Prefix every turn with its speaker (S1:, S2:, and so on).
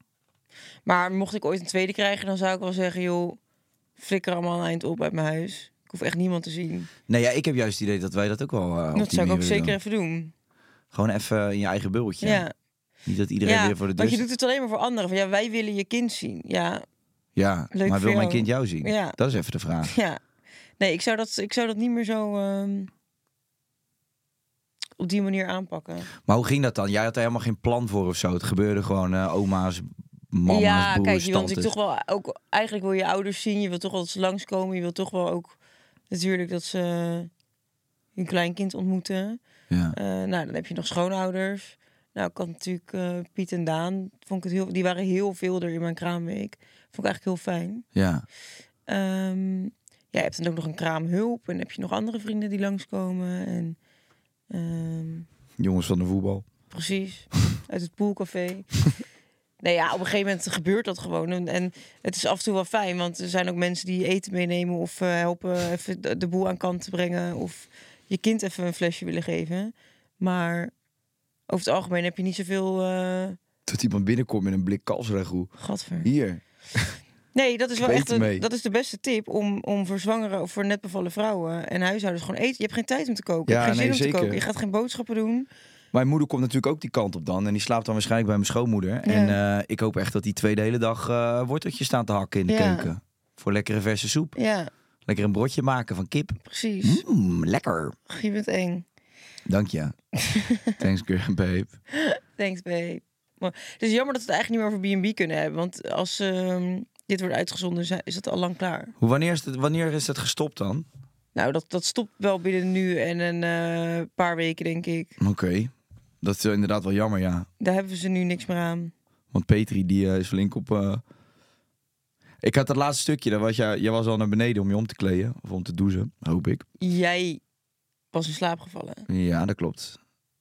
S1: Maar mocht ik ooit een tweede krijgen, dan zou ik wel zeggen, joh, flikker allemaal een eind op uit mijn huis. Ik hoef echt niemand te zien.
S2: Nee, ja, ik heb juist het idee dat wij dat ook wel eh, op
S1: dat
S2: die
S1: zou ik ook
S2: manier willen
S1: zeker
S2: doen.
S1: even doen.
S2: Gewoon even in je eigen bubbeltje.
S1: Ja. ja.
S2: Niet dat iedereen weer voor de deur
S1: want je
S2: staat.
S1: doet het alleen maar voor anderen. Van, ja, wij willen je kind zien. Ja,
S2: Ja,
S1: Leuk
S2: maar
S1: voor
S2: wil mijn
S1: jou.
S2: kind jou zien?
S1: Ja.
S2: Dat is even de vraag.
S1: Ja. Nee, ik zou dat, ik zou dat niet meer zo ehm, op die manier aanpakken.
S2: Maar hoe ging dat dan? Jij had daar helemaal geen plan voor of zo. Het gebeurde gewoon eh, oma's, mama's,
S1: ja,
S2: broers,
S1: kijk, je wil
S2: tantes.
S1: natuurlijk toch wel ook. Eigenlijk wil je ouders zien. Je wil toch wel dat ze langskomen. Je wil toch wel ook natuurlijk dat ze hun kleinkind ontmoeten.
S2: Ja.
S1: Eh, nou, dan heb je nog schoonouders. Nou, ik had natuurlijk eh, Piet en Daan. Vond ik het heel, die waren heel veel er in mijn kraamweek. Vond ik eigenlijk heel fijn.
S2: ja.
S1: Ehm, ja, je hebt dan ook nog een kraamhulp. En heb je nog andere vrienden die langskomen. En, ehm,
S2: Jongens van de voetbal.
S1: Precies. Uit het poolcafé. nou ja, op een gegeven moment gebeurt dat gewoon. En, en het is af en toe wel fijn, want er zijn ook mensen die eten meenemen of eh, helpen even de de boel aan kant te brengen. Of je kind even een flesje willen geven. Maar over het algemeen heb je niet zoveel eh
S2: Dat iemand binnenkomt met een blik kalfsragout.
S1: gadver.
S2: Hier.
S1: Nee, dat is wel
S2: Beter
S1: echt een,
S2: mee.
S1: dat is de beste tip om, om voor zwangere of voor net bevallen vrouwen en huishoudens gewoon eten. Je hebt geen tijd om te koken. je
S2: Ja,
S1: hebt geen
S2: nee,
S1: zin om
S2: zeker.
S1: te koken. Je gaat geen boodschappen doen.
S2: Mijn moeder komt natuurlijk ook die kant op dan. En die slaapt dan waarschijnlijk bij mijn schoonmoeder. En eh, ik hoop echt dat die twee de hele dag eh worteltjes staan te hakken in de
S1: Ja.
S2: keuken. Voor lekkere verse soep.
S1: Ja,
S2: Lekker een broodje maken van kip.
S1: precies.
S2: Mm, lekker.
S1: Ach, je bent eng.
S2: Dank je. Thanks, girl, babe.
S1: Thanks, babe. Maar het is jammer dat we het eigenlijk niet meer over B&B kunnen hebben. Want als ehm, dit wordt uitgezonden, zijn- is dat al lang klaar.
S2: Hoe, wanneer, is het, wanneer is dat gestopt dan?
S1: Nou, dat, dat stopt wel binnen nu en een eh, paar weken, denk ik.
S2: Oké. Dat is wel inderdaad wel jammer, ja.
S1: Daar hebben ze nu niks meer aan.
S2: Want Petri, die eh, is flink op... eh, Ik had dat laatste stukje, daar was jij, jij was al naar beneden om je om te kleden. Of om te douchen, hoop ik.
S1: Jij was in slaap gevallen.
S2: Ja, dat klopt.